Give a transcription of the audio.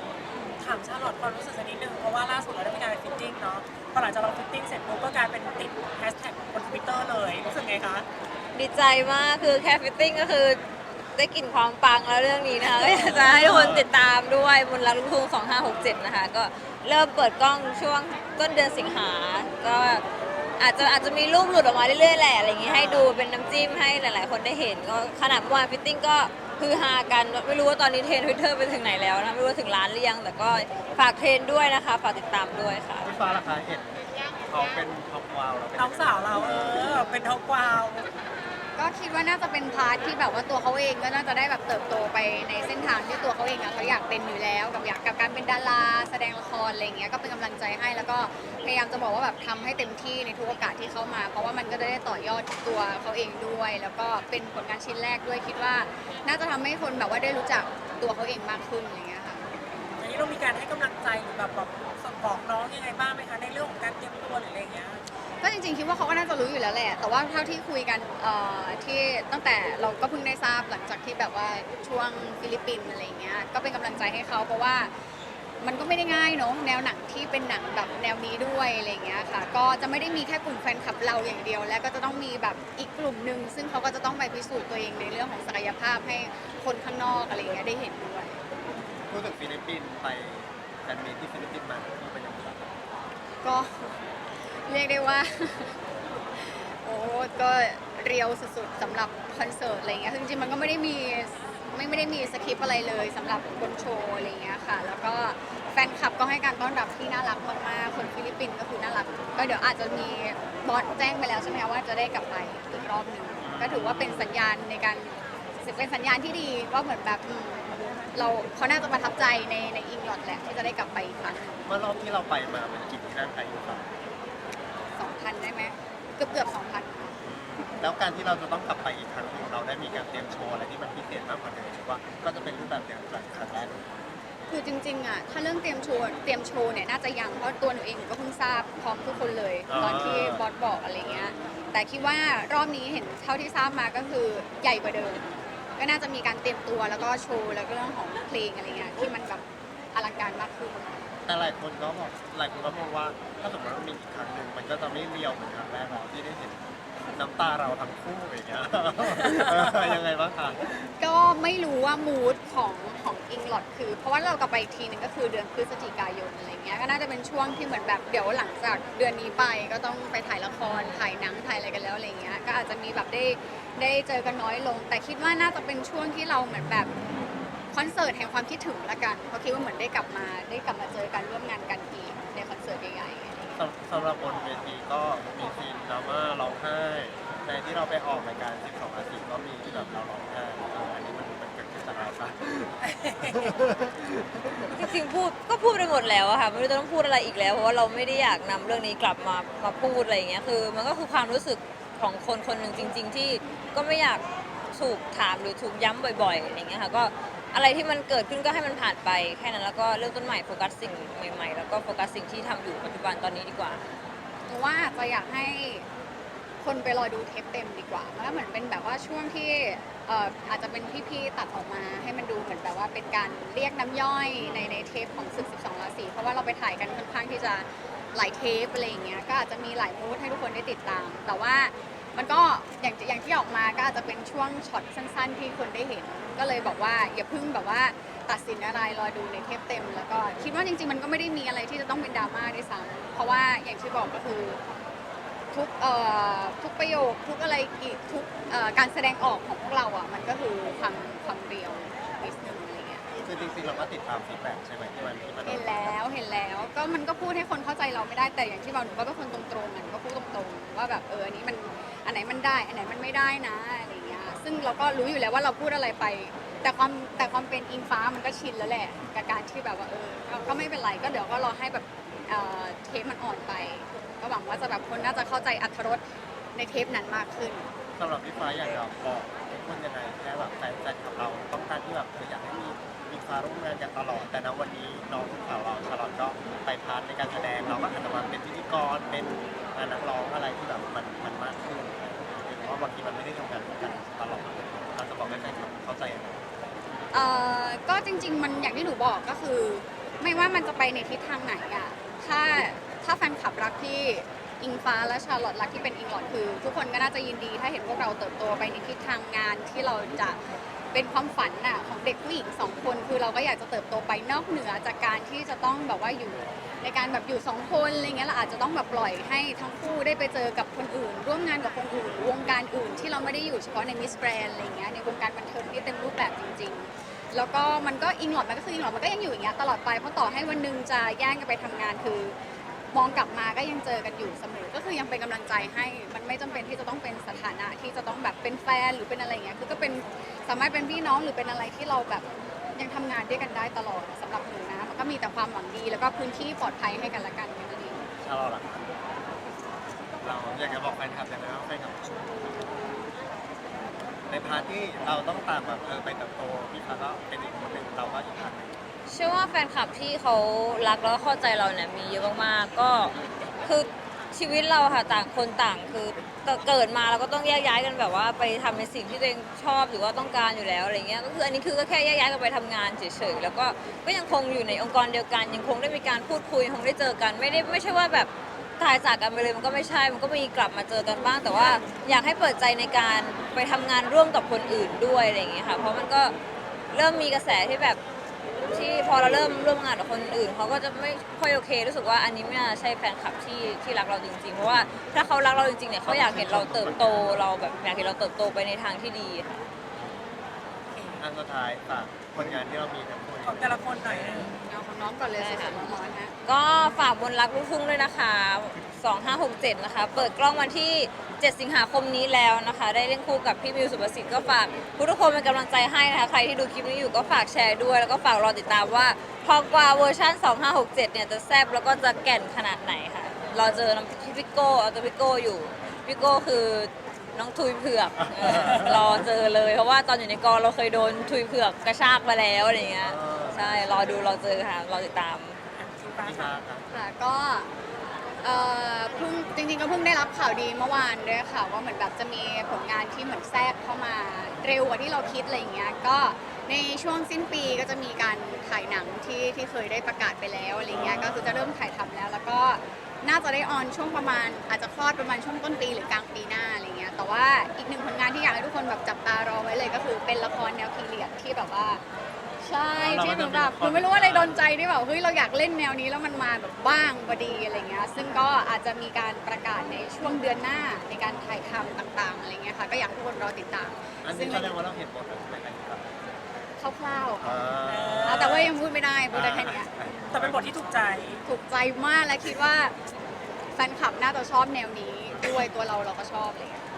ถามชาลอตความรู้สึกสักนิดนึงเพราะว่าล่าสุดเราได้มีการไปฟิตติ้งเนาะพอหลังจากเราฟิตติ้งเสร็จปุ๊บก็กลายเป็นติดแฮชแท็กบนทวิตเตอร์เลยรู้สึกไงคะดีใจมากคือแค่ฟิตติ้งก็คือได้กลิ่นความปังแล้วเรื่องนี้นะคะก็อยากจะให้ทุกคนติดตามด้วยบนรักลูกทุ่ง2567 นะคะ ก็เริ่มเปิดกล้องช่วงต้นเดือนสิงหา ก็อาจจะอาจจะมีรูปหลุดออกมาเรื่อยๆแหละอะไรอย่างงี้ให้ดูเป็นน้ำจิ้มให้หลาย ๆ คนได้เห็นก็ขนาดเมื่อวานฟิตติ้งก็ คือฮากันไม่รู้ว่าตอนนี้เทรนทวิตเตอร์ไปถึงไหนแล้วนะไม่รู้ว่าถึงล้านหรือยังแต่ก็ฝากเทรนด้วยนะคะฝากติดตามด้วยค่ะ พี่ฟ้าราคาเห็นเขาเป็นท็อปวาวเราเป็น น้องสาวเราเออ เป็นท็อปกวาวก็คิด ว่าน่าจะเป็นพาร์ทที่แบบว่าตัวเขาเองก็น่าจะได้แบบเติบโตไปในเส้นทางที่ตัวเขาเองอะเขาอยากเป็นอยู่แล้ว กับอยากกับการเป็นดาราแสดงละครอะไรอย่างเงี้ยก็เป็นกำลังใจให้แล้วก็พยายามจะบอกว่าแบบทำให้เต็มที่ในทุกโอกาสที่เขามา เพราะว่ามันก็ได้ต่อยอดตัวเขาเองด้วย แล้วก็เป็นผลงานชิ้นแรกด้วยคิดว่า น่าจะทำให้คนแบบว่าได้รู้จักตัวเขาเองมากขึ้นอะไรอย่างเงี้ยค่ะ อันนี้เรามีการให้กำลังใจหรือแบบบอกบอกน้องยังไงบ้างไหมคะในเรื่องของการเตรียมตัวหรืออะไรอย่างเงี้ย ก็จริงๆคิดว่าเขาก็น่าจะรู้อยู่แล้วแหละ แต่ว่าเท่าที่คุยกันเอ่อที่ตั้งแต่เราก็เพิ่งได้ทราบหลังจากที่แบบว่าช่วงฟิลิปปินส์อะไรเงี้ย ก็เป็นกำลังใจให้เขาเพราะว่ามันก็ไม่ได้ง่ายเนาะแนวหนังที่เป็นหนังแบบแนวนี้ด้วยอะไรเงี้ยค่ะ ก็จะไม่ได้มีแค่กลุ่มแฟนคลับเราอย่างเดียว แล้วก็จะต้องมีแบบอีกกลุ่มหนึ่งซึ่งเขาก็จะต้องไปพิสูจน์ตัวเองในเรื่องของศักยภาพให้คนข้างนอกอะไรเงี้ยได้เห็นด้วย พูดถึงฟิลิปปินส์ไปแฟนมีตที่ฟิลิปปินส์มาที่เป็นยังไงบ้างก็ เรียกได้ว่า โอ้ก็เรียวสุดๆสำหรับคอนเสิร์ตอะไรเงี้ยคือจริงๆมันก็ไม่ได้มีไม่ไม่ได้มีสคริปต์อะไรเลยสำหรับบนโชว์อะไรเงี้ยค่ะ แล้วก็แฟนคลับก็ให้การต้อนรับที่น่ารักมากๆ คนฟิลิปปินส์ก็คือน่ารัก ก็เดี๋ยวอาจจะมีบอสแจ้งไปแล้วใช่ไหมคะว่าจะได้กลับไปอีกรอบหนึ่งก็ถือว่าเป็นสัญญาณในการเป็นสัญญาณที่ดีว่าเหมือนแบบอืมเราเขาน่าจะประทับใจในในอิงลอดแหละที่จะได้กลับไปอีกครั้งหนึ่ง เมื่อรอบที่เราไปมามันกี่ที่นั่งใครอยู่ครับสอง พันได้ไหมเกือบเกือบสองพันแล้วการที่เราจะต้องกลับไปอีกครั้งหนึ่งเราได้มีการเตรียมโชว์อะไรที่มันพิเศษมากกว่าเดิมหรือว่าก็จะเป็นรูปแบบเดียวกันครั้งแรกคือจริงๆอะถ้าเรื่องเตรียมโชว์เตรียมโชว์เนี่ยน่าจะยังเพราะตัวหนูเองหนูก็เพิ่งทราบพร้อมทุกคนเลย ตอนที่บอสบอกอะไรเงี้ยแต่คิดว่ารอบนี้เห็นเท่าที่ทราบมาก็คือใหญ่กว่าเดิม ก็น่าจะมีการเตรียมตัวแล้วก็โชว์แล้วก็เรื่องของเพลงอะไรเงี้ยที่มันแบบ อลังการมากขึ้นแต่หลายคนก็บอกหลายคนก็มองว่าถ้าสมมติว่ามีอีกครั้งหนึ่งมันก็จะไม่เรียวเหมือนครั้งแรกเราที่ได้เห็นน้ำตาเราทั้งคู่อย่างเงี้ยเออยังไงบ้างคะก็ไม่รู้ว่ามูดของของอิงลอดคือ เพราะว่าเรากลับไปอีกทีหนึงก็คือเดือนพฤศจิกายนอะไรเงี้ยก็น่าจะเป็นช่วงที่เหมือนแบบเดี๋ยวหลังจากเดือนนี้ไปก็ต้องไปถ่ายละครถ่ายหนังถ่ายอะไรกันแล้วอะไรเงี้ยก็อาจจะมีแบบได้ได้เจอกันน้อยลง แต่คิดว่าน่าจะเป็นช่วงที่เราเหมือนแบบ คอนเสิร์ตแห่งความคิดถึงละกันเพราะคิดว่าเหมือนได้กลับมาได้กลับมาเจอกันร่วมงานกันอีกในคอนเสิร์ตใหญ่ๆอะไรเงี้ยสำสำหรับบนเวทีก็มีซีนดราม่าร้องไห้ในที่เราไปออกรายการ 12อาทิตย์ก็มีที่แบบเราร้องไห้เอออันนี้มันมันเกิดขึ้นจากอะไรปะ จริงๆพูดก็พูดไปหมดแล้วอะค่ะไม่รู้จะต้องพูดอะไรอีกแล้ว เพราะว่าเราไม่ได้อยากนำเรื่องนี้กลับมามาพูดอะไรอย่างเงี้ยคือ มันก็คือความรู้สึกของคนคนหนึ่งจริง ๆ ที่ก็ไม่อยากถูกถามหรือถูกย้ำบ่อยๆอะไรเงี้ยค่ะก็ อะไรที่มันเกิดขึ้นก็ให้มันผ่านไปแค่นั้นแล้วก็เริ่มต้นใหม่โฟกัสสิ่งใหม่ๆ แล้วก็โฟกัสสิ่งที่ทำอยู่ปัจจุบันตอนนี้ดีกว่าหนูว่าจจะอยากให้คนไปรอดูเทปเต็มดีกว่ามันก็เหมือนเป็นแบบว่าช่วงที่เอ่ออาจจะเป็นพี่ๆตัดออกมา ให้มันดูเหมือนแบบว่าเป็นการเรียกน้ำย่อยในในเทปของศึก 12ราศีเพราะว่าเราไปถ่ายกันค่อนข้างที่จะหลายเทปอะไรอย่างเงี้ยก็อาจจะมีหลายมูดให้ทุกคนได้ติดตาม แต่ว่า มันก็อย่างอย่างที่ออกมาก็อาจจะเป็นช่วงช็อตสั้น ๆ ที่คนได้เห็น ก็เลยบอกว่าอย่าเพิ่งแบบว่าตัดสินอะไรรอดูในเทปเต็ม แล้วก็คิดว่าจริง ๆ มันก็ไม่ได้มีอะไรที่จะต้องเป็นดราม่าด้วยซ้ำเพราะว่าอย่างที่บอกก็คือทุกเอ่อทุกประโยคทุกอะไรอีกทุกเอ่อการแสดงออกของพวกเราอะมันก็คือความความเรียว คือจริงๆเราก็ติดตามฟีดแบ็กใช่ไหมที่มันที่มันเห็นแล้วเห็นแล้วก็มันก็พูดให้คนเข้าใจเราไม่ได้แต่อย่างที่บอกหนูก็เป็นคนตรงๆอะหนูก็พูดตรงๆ ว่าแบบเอออันนี้มันอันไหนมันได้ อันไหนมันไม่ได้นะอะไรเงี้ยซึ่งเราก็รู้อยู่แล้วว่าเราพูดอะไรไป แต่ความแต่ความเป็นอิงฟ้ามันก็ชินแล้วแหละกับการที่แบบว่าเออก็ก็ไม่เป็นไรก็เดี๋ยวก็รอให้แบบเอ่อเทปมันอ่อนไป ก็หวังว่าจะแบบคนน่าจะเข้าใจอัธรสในเทปนั้นมากขึ้น สำหรับพี่ฟ้าอยากจะบอก มีฟ้าร่วมงานกันตลอด แต่ณวันนี้น้องสาวเราชาลอตก็ไปพาร์ทในการแสดง เราก็อาจจะมาเป็นพิธีกรเป็นนักร้องอะไรที่แบบมันมันมากขึ้นหรือว่าบางทีมันไม่ได้ทำงานกันตลอดเราจะบอกให้แฟนคลับเข้าใจยังไงเอ่อก็จริง ๆ มันอย่างที่หนูบอกก็คือ ไม่ว่ามันจะไปในทิศทางไหนอะถ้าถ้าแฟนคลับรักที่อิงฟ้าและชาร์ลอตรักที่เป็นอิงหลอดคือ ทุกคนก็น่าจะยินดีถ้าเห็นพวกเราเติบโตไปในทิศทางงานที่เราจะ เป็นความฝันน่ะของเด็กผู้หญิงสองคน คือเราก็อยากจะเติบโตไปนอกเหนือจากการที่จะต้องแบบว่าอยู่ในการแบบอยู่สองคนอะไรเงี้ยเราอาจจะต้องแบบปล่อยให้ทั้งคู่ได้ไปเจอกับคนอื่น ร่วมงานกับคนอื่น วงการอื่นที่เราไม่ได้อยู่เฉพาะในมิสแกรนอะไรเงี้ยในวงการบันเทิงที่เต็มรูปแบบจริง ๆ แล้วก็มันก็อิงหลอดมันก็คืออิงหลอดมันก็ยังอยู่อย่างเงี้ยตลอดไปเพราะต่อให้วันหนึ่งจะแย่งกันไปทำงานคือ มองกลับมาก็ยังเจอกันอยู่เสมอ ก็คือยังเป็นกำลังใจให้ มันไม่จำเป็นที่จะต้องเป็นสถานะที่จะต้องแบบเป็นแฟนหรือเป็นอะไรอย่างเงี้ย คือก็เป็นสามารถเป็นพี่น้องหรือเป็นอะไรที่เราแบบยังทำงานด้วยกันได้ตลอดสำหรับหนูนะ มันก็มีแต่ความหวังดีแล้วก็พื้นที่ปลอดภัยให้กันและกันแค่นั้นเองชาลอตล่ะเราอยากจะบอกแฟนคลับยังไงบ้างแฟนคลับในพาร์ทที่เราต้องตามแบบเออไปเติบโตพี่ฟ้าก็เป็นอีกคนหนึ่งเราก็อีกทางหนึ่ง เชื่อว่าแฟนคลับที่เขารักแล้วก็เข้าใจเราเนี่ยมีเยอะมากๆก็คือชีวิตเราค่ะต่างคนต่างคือเกิดมาเราก็ต้องแยกย้ายกันแบบว่าไปทำในสิ่งที่ตัวเองชอบหรือว่าต้องการอยู่แล้วอะไรเงี้ยก็คืออันนี้คือก็แค่แยกย้ายกันไปทำงานเฉยๆแล้วก็ก็ยังคงอยู่ในองค์กรเดียวกัน ยังคงได้มีการพูดคุยยังคงได้เจอกัน ไม่ได้ไม่ใช่ว่าแบบตายจากกันไปเลยมันก็ไม่ใช่ มันก็มีกลับมาเจอกันบ้าง แต่ว่าอยากให้เปิดใจในการไปทำงานร่วมกับคนอื่นด้วยอะไรอย่างเงี้ยค่ะเพราะมันก็เริ่มมีกระแสที่แบบ ที่พอเราเริ่มร่วมงานกับคนอื่นเขาก็จะไม่ค่อยโอเค รู้สึกว่าอันนี้ไม่น่าใช่แฟนคลับที่ที่รักเราจริงๆ เพราะว่าถ้าเขารักเราจริงๆเนี่ยเขาอยากเห็นเราเติบโตเราแบบอยากเห็นเราเติบโตไปในทางที่ดีค่ะอันสุดท้ายฝากผลงานที่เรามีทั้งคู่ของแต่ละคนหน่อยนะเอาของน้องก่อนเลยได้สค่ะดๆร้อนๆฮะก็ฝากบนรักลูกทุ่งด้วยนะคะ 2567 นะคะ เปิดกล้องวันที่ 7 สิงหาคมนี้แล้วนะคะ ได้เล่นคู่กับพี่มิวสุประสิทธิ์ก็ฝากทุกๆคนเป็นกำลังใจให้นะคะ ใครที่ดูคลิปนี้อยู่ก็ฝากแชร์ด้วย แล้วก็ฝากรอติดตามว่าทองกวาเวอร์ชัน2567 เนี่ยจะแซ่บแล้วก็จะแก่นขนาดไหนค่ะรอเจอน้องพี่โก้เอาตัวพี่โก้อยู่พี่โก้คือน้องทุยเผือกเออรอเจอเลยเพราะว่าตอนอยู่ในกองเราเคยโดนทุยเผือกกระชากมาแล้วอะไรอย่างเงี้ยใช่รอดูรอเจอค่ะรอติดตามชิฟ้าพี่ค่ะฟ้าครับค่ะก็ เอ่อเพิ่งจริงๆ ก็เพิ่งได้รับข่าวดีเมื่อวานด้วยค่ะ ว่าเหมือนแบบจะมีผลงานที่เหมือนแทรกเข้ามาเร็วกว่าที่เราคิดอะไรอย่างเงี้ยก็ในช่วงสิ้นปีก็จะมีการถ่ายหนังที่ที่เคยได้ประกาศไปแล้วอะไรเงี้ยก็คือจะเริ่มถ่ายทำแล้ว แล้วก็น่าจะได้ออนช่วงประมาณ อาจจะคลอดประมาณช่วงต้นปีหรือกลางปีหน้าอะไรเงี้ยแต่ว่าอีกหนึ่งผลงานที่อยากให้ทุกคนแบบจับตารอไว้เลยก็คือเป็นละครแนวพีเรียดที่แบบว่า ใช่ที่หนูแบบคือไม่รู้ว่าอะไรโดนใจที่แบบเฮ้ยเราอยากเล่นแนวนี้แล้วมันมาแบบบ้างพอดีอะไรเงี้ยซึ่งก็อาจจะมีการประกาศในช่วงเดือนหน้าในการถ่ายทำต่างๆอะไรเงี้ยค่ะก็อยากให้ทุกคนรอติดตาม อันซึ่นี้งแสดงว่าเราเห็นบทแล้วใช่ไหมครับคร่าวๆค่ะอ่าอ่าแต่ว่ายังพูดไม่ได้พูดได้แค่เนี้ย แต่เป็นบทที่ถูกใจ ถูกใจมากและคิดว่าแฟนคลับน่าจะชอบแนวนี้ด้วยตัวเราเราก็ชอบอะไรเลย